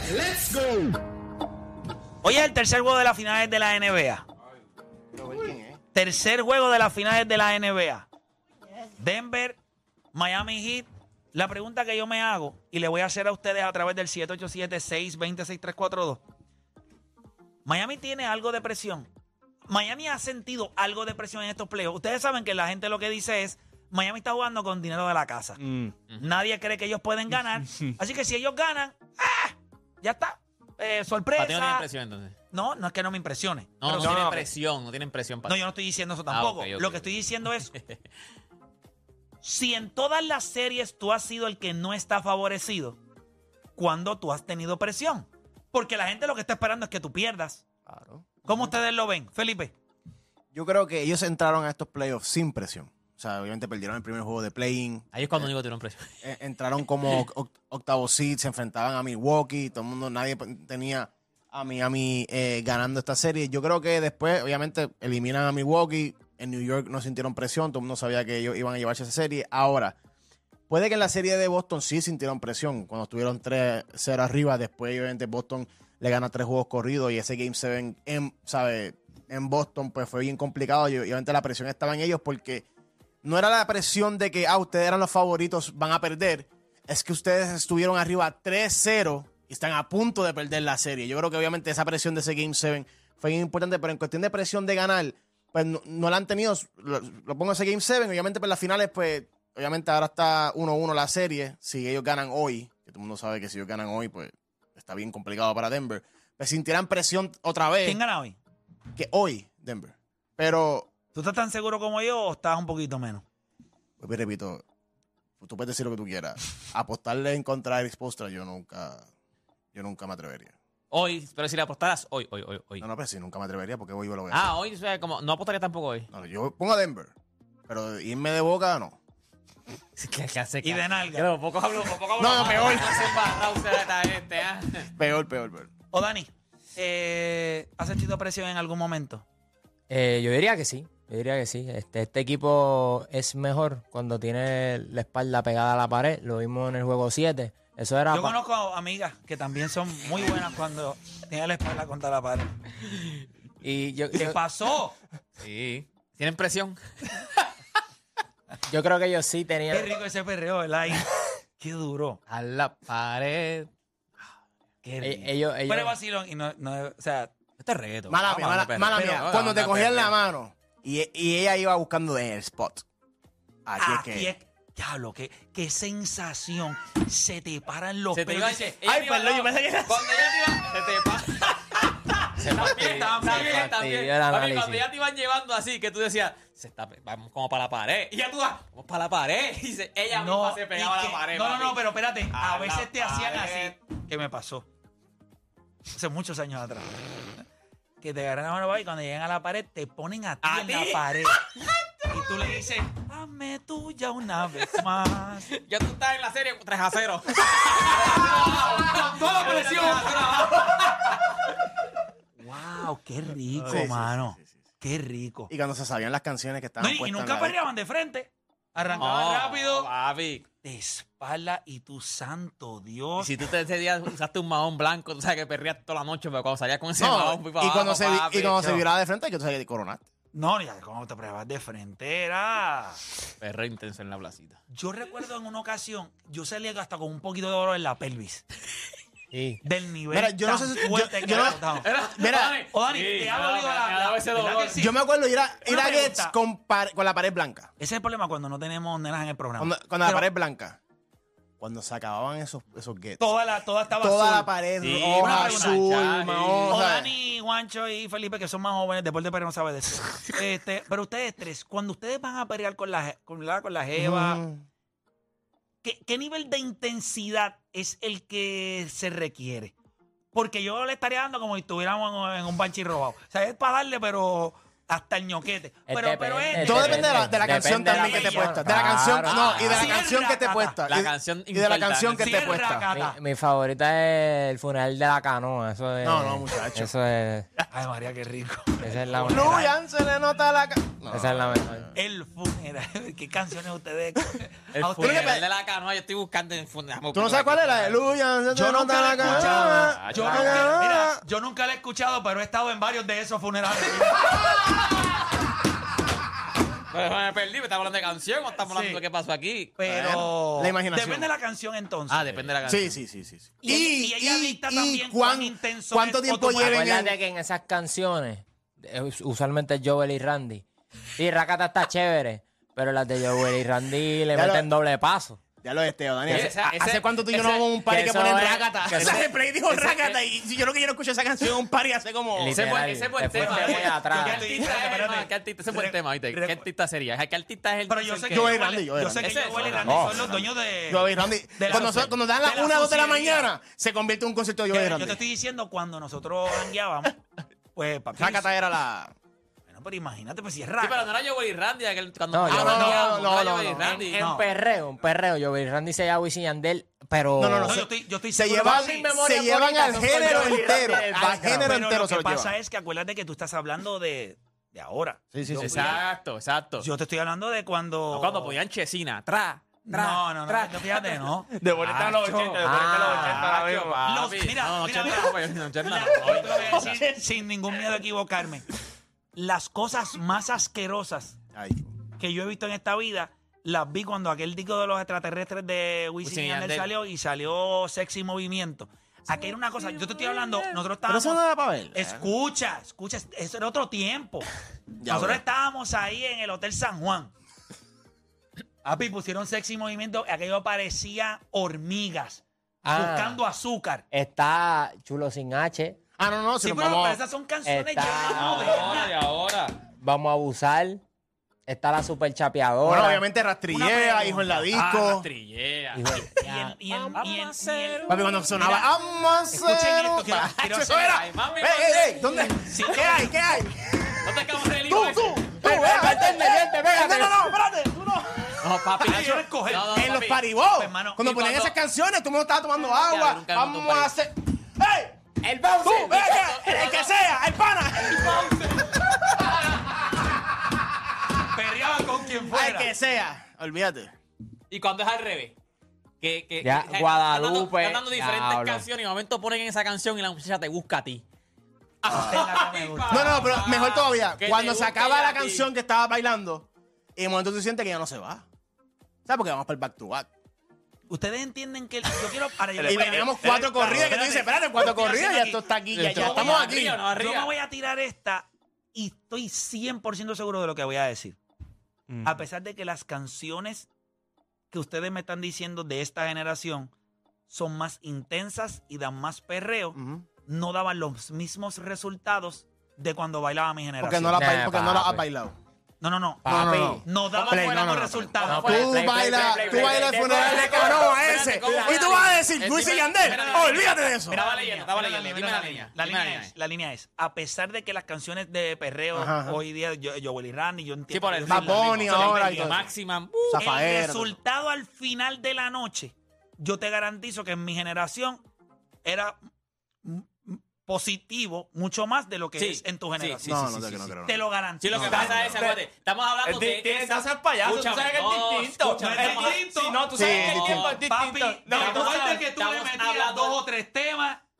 Let's go. Hoy es el tercer juego de las finales de la NBA. Tercer juego de las finales de la NBA. Denver, Miami Heat. La pregunta que yo me hago y le voy a hacer a ustedes a través del 787-626-342. Miami tiene algo de presión. Miami ha sentido algo de presión en estos playoffs. Ustedes saben que la gente lo que dice es, Miami está jugando con dinero de la casa. Nadie cree que ellos pueden ganar. Así que si ellos ganan, ¡ah! ya está. Eh, sorpresa. Para ti no tienen presión entonces. No, no es que no me impresione. No, Pero no, sí- tienen presión, no tienen presión para no, yo no estoy diciendo eso tampoco. ok, ok, Lo que ok. estoy diciendo es, si en todas las series tú has sido el que no está favorecido, cuando tú has tenido presión? Porque la gente lo que está esperando es que tú pierdas. Claro. ¿Cómo ustedes lo ven, Felipe? Yo creo que ellos entraron a estos playoffs sin presión. O sea, obviamente perdieron el primer juego de playing. Ahí es cuando digo tuvieron presión. eh, entraron como oc- octavo seed, se enfrentaban a Milwaukee, todo el mundo, nadie p- tenía a Miami eh, ganando esta serie. Yo creo que después, obviamente, eliminan a Milwaukee, en New York no sintieron presión, todo el mundo sabía que ellos iban a llevarse esa serie. Ahora, puede que en la serie de Boston sí sintieron presión, cuando estuvieron 3-0 arriba, después obviamente Boston le gana tres juegos corridos y ese Game 7 en, ¿sabe? en Boston pues fue bien complicado y obviamente la presión estaba en ellos porque no era la presión de que, ah, ustedes eran los favoritos, van a perder. Es que ustedes estuvieron arriba 3-0 y están a punto de perder la serie. Yo creo que obviamente esa presión de ese Game 7 fue bien importante, pero en cuestión de presión de ganar, pues no, no la han tenido. Lo, lo pongo ese Game 7, obviamente para las finales, pues obviamente ahora está 1-1 la serie. Si ellos ganan hoy, que todo el mundo sabe que si ellos ganan hoy, pues está bien complicado para Denver. Pues sentirán presión otra vez Eh. ¿Quién gana hoy? que hoy, Denver. Pero ¿Tú estás tan seguro como yo o estás un poquito menos? Vuelvo y repito, Pues tú puedes decir lo que tú quieras. Apostarle en contra de Eric Spoelstra, yo nunca, yo nunca me atrevería. Hoy, pero si le apostaras hoy, hoy, hoy, hoy. No, pues. no, pero sí, nunca me atrevería porque hoy yo lo voy a hacer. ah, hoy, o sea, como, no apostaría tampoco hoy. No, no, yo pongo a Denver, pero irme de boca, no. ¿Qué, qué hace, Y de nalga. Pero poco hablo, poco hablo. No, no, mal. peor. No se embarra usted esta gente, ah. Peor, peor, peor. O Dani, eh, ¿has sentido presión en algún momento? Eh, yo diría que sí, yo diría que sí. Este, este equipo es mejor cuando tiene la espalda pegada a la pared. Lo vimos en el juego 7. Eso era Yo Ah, pa- conozco amigas que también son muy buenas cuando tienen la espalda contra la pared. y yo, ¿Qué yo- pasó? Sí. Tienen presión. yo creo que ellos sí Qué tenían. rico ese perreo, ¿verdad? Y- Qué duro. A la pared. Qué e- rico. ellos, ellos- Pero es vacilón y no, no- o sea, Este reto. Ah, Mala Vamos, mía, mala, perro. mala Pero, mía. vamos, Cuando te anda, cogían la perro. mano y, y ella iba buscando de el spot. Aquí es aquí que. es, diablo, qué, qué sensación. Se te paran los Se te iba pelos. a y dices, decir. Ay, perdón, yo pensé que era Cuando ella te iba. Se te pa- se También, también, fastidió también. el Papi, análisis. cuando ya te iban llevando así, que tú decías, se está, vamos como para la pared. Y ya tú vas, vamos para la pared. Y se- ella misma se pegaba y a que- la pared. No, no, papi. no, pero espérate. A, A la veces te hacían pared. así. ¿Qué me pasó? Hace muchos años atrás. Que te agarran la mano y cuando llegan a la pared te ponen a ti ¿A en ti? la pared. y tú le dices, hazme tuya una vez más. Ya tú estás en la serie 3 a 0. ¡Toda la presión! ¡Wow! ¡Qué rico, mano! ¡Qué rico! Y cuando se sabían las canciones No, que estaban. y- y, puestas en nunca la- perreaban de frente. Arrancaban rápido, Papi. de espalda y tu santo Y Dios. si tú te, ese día usaste un mahón blanco, tú sabes que perrías toda la noche, pero cuando salías con ese mahón, No, fui y para abajo, cuando, se, vi- papi, y cuando se yo, viraba de frente, yo te sabía que coronaste. No, ya como te pruebas de frente era. Perreo intenso en la placita. Yo recuerdo en una ocasión, yo salí hasta con un poquito de oro en la pelvis. Sí. Del nivel Mira, yo no tan sé si- yo- fuerte que yo no- era botado. Mira, O Dani, te ha me ha dolido dado- la- me ha dado ese ¿verdad dolor. que sí? Yo me acuerdo ir a, ir Una a Gets pregunta. con, par- con la pared blanca. Ese es el problema cuando no tenemos nenas en el programa. Cuando, cuando la Pero pared blanca. Cuando se acababan esos, esos gets. Toda, la, toda estaba Toda azul. la pared Sí, roja, una pregunta. azul, Ya, mahón, O o sea, Dani, Juancho y Felipe, que son más jóvenes, deporte pero no sabe de eso. Este, pero ustedes tres, cuando ustedes van a pelear con la, je- con la, con la jeva, mm, ¿qué, qué nivel de intensidad es el que se requiere? Porque yo le estaría dando como si estuviéramos en, en un banchi robado. O sea, es para darle, pero hasta el ñoquete. Pero, pero depende, es. Todo depende de la, de la Depende canción de la también que te he canción. puesto. De la canción, Claro. no, y de la Sí, el canción que te he racata. puesto. La y- canción y de la importa. canción que Sí, te he el puesto. racata. Mi, mi favorita es el funeral de la canoa. Eso es, No, no, muchacho. Eso es. Ay, María, qué rico. Esa es la mejor. Luyan se le nota la. ca- No. Esa es la mejor. El funeral. ¿Qué canciones ustedes? El a ustedes- funeral de la canoa, yo estoy buscando en funeral. ¿Tú no sabes cuál es la de Luyan se te Yo nunca la nota he la escuchado. cara? Yo La nunca, cara. mira, yo nunca la he escuchado, pero he estado en varios de esos funerales. Pero me perdí, me estamos hablando de canción o estamos hablando Sí. de qué pasó aquí. Pero. La imaginación. Depende de la canción entonces. Ah, depende de la canción. Sí, sí, sí, sí. sí. Y- y ella dicta también cuán intenso cuánto es tiempo o tu- lleven en Acuérdate que en esas canciones, eh, us- usualmente es Joel y Randy. Y Rakata está chévere, pero las de Joel y Randy le Ya lo- meten doble paso. Ya lo testeo, Daniel. Sí, Eh, Hace- esa- ¿Hace ese- cuánto tú y yo ese- no vamos a un party que que eso ponen es- Rakata? que Esa eso- replay dijo Rakata. Y si yo creo que yo no escuché esa canción en un party hace como. Ese es buen- Literal, ese es buen te fuiste tema. muy atrás. ¿Qué artista es, Espérate. hermano? ¿Qué artista? Ese es buen Re- tema, ¿viste? re- ¿Qué artista sería? O sea, ¿Qué artista es el Pero yo sé que Yo Joel- era Andy, yo era yo sé que Ese- Joel y no, Randy no, son los dueños de. Joey Randy. de la- Cuando, son- cuando dan de las la 1 o 2 de la sociedad. mañana, se convierte en un concierto de Yo, Joey yo te Randy. estoy diciendo, cuando nosotros jangueábamos, pues papi. Rakata era la. Bueno, pero imagínate, pues si es Sí, pero raro. no era Joey Randy. aquel- Cuando No, yo- no, no, no, no, no, no, no. Randy. En perreo, en perreo. Joel y Randy se llama Wisin y Yandel, pero. No, no, no. No, se- yo estoy, yo estoy Se seguro- llevan, Sí, se memoria llevan bonita, al son género Joey Randy entero. del Al background. género Pero entero lo se que lo pasa llevan. es que acuérdate que tú estás hablando de, de ahora. Sí, sí, sí. Exacto, exacto. Yo te estoy hablando de cuando. No, Cuando ponían Chesina, tra, tra, No, no, no, tra. no, fíjate, no. De bonita a los 80, de bonita a los 80 ahora mismo. Ah, Los- papi. mira, No, no, mira, Chesina, mira. pues, no, Chesina, La- no. yo te voy a decir sin ningún miedo a equivocarme. Las cosas más asquerosas Ay. que yo he visto en esta vida las vi cuando aquel disco de los extraterrestres de Wisin Wisin y y Yandel Yandel. salió y salió Sexy Movimiento. Aquí era una cosa, yo te estoy hablando, nosotros Pero estábamos... eso no era para ver. Escucha, escucha, eso era otro tiempo. Ya Nosotros veo. estábamos ahí en el Hotel San Juan. Api, pusieron sexy movimiento, aquello parecía hormigas Ah. buscando azúcar. Está chulo sin H. Ah, no, no, Sí, si nos pero, vamos. pero esas son canciones Está- ya Ahora, modernas. de ahora. Vamos a abusar. Está la super chapeadora. Bueno, obviamente Una rastrillea, pregunta. hijo en la Ah, disco. rastrillea. Hijo de- Y el- y el- y el- y el- Papi, cuando sonaba Vamos Escuchen esto, quiero- quiero Eso hacer- era. Ay, mami, Ey, mami. ey, ey, ¿dónde? Sí, ¿Qué hay? ¿Qué hay? No te acabas de Tú, libro tú, ese. tú, eh, vente, vente, pégate. No, no, no, espérate, tú no. No, papi. Eso era escoger. No, no, En los papi. paribos. hermano, Cuando y ponían cuando- esas canciones, tú me estabas tomando agua. nunca me tocó un Vamos a paribó. hacer. ¡Ey! El ¡Tú! bouncer. ven acá, el, el que sea, el pana. Perreaban con quien El fuera. que sea. Olvídate. ¿Y cuando es al revés? Que, que, Ya, que- Guadalupe, Están dando, están dando diferentes diablo. canciones y de momento ponen esa canción y la muchacha te busca a ti. No, no, pero mejor todavía. Que te Cuando se busque acaba ya la a ti. canción que estaba bailando, en el momento tú sientes que ya no se va. ¿Sabes? Porque vamos para el back to back. Ustedes entienden que yo quiero. Ahora, yo, Y veníamos cuatro corridas que tú dices, espérate, cuatro corridas ya esto está aquí, ya, ya Yo voy estamos a aquí. Río, no, a yo me Río. voy a tirar esta y estoy 100% seguro de lo que voy a decir. A pesar de que las canciones que ustedes me están diciendo de esta generación son más intensas y dan más perreo, Ujú. no daban los mismos resultados de cuando bailaba mi generación. Porque no la, Nah, bail- porque no la papi. has bailado. no, no, no. No, no, Papi. no. No daban Play, buenos no, no, no. resultados. No, Tú Play, play, play, bailas play, tú play, bailas el play, funeral de play, Canoa play, play, ese. Y tú play, vas a play, decir, play, Luis y play, Yandel, play, play, olvídate de eso. Mira, Estaba leyendo, estaba Mira la línea, leyendo. Dime la mira línea, La dime la línea es, línea. la línea es, a pesar de que las canciones de perreo Ajá, ajá. hoy día, yo, yo Willy Randy, yo entiendo. Sí, por el yo Bad entiendo lo Bunny mismo. ahora y y todo eso. Máxima. Zafaera, El resultado al final de la noche, yo te garantizo que en mi generación era m- m- positivo mucho más de lo que Sí, es en tu sí, generación. sí, No, sí, no, sí, no, no, sí. no. Te lo Sí, garantizo. lo que pasa es, acuérdate, estamos hablando Es de distinto, esa- no seas payaso, tú Escúchame, sabes que no, es distinto. escúchame, Es estamos- distinto. sí, no, tú sabes que sí, el tiempo es sí. Papi, distinto. No, ya después tú estamos- sabes. de que tú le estamos metías hablando- dos o tres temas,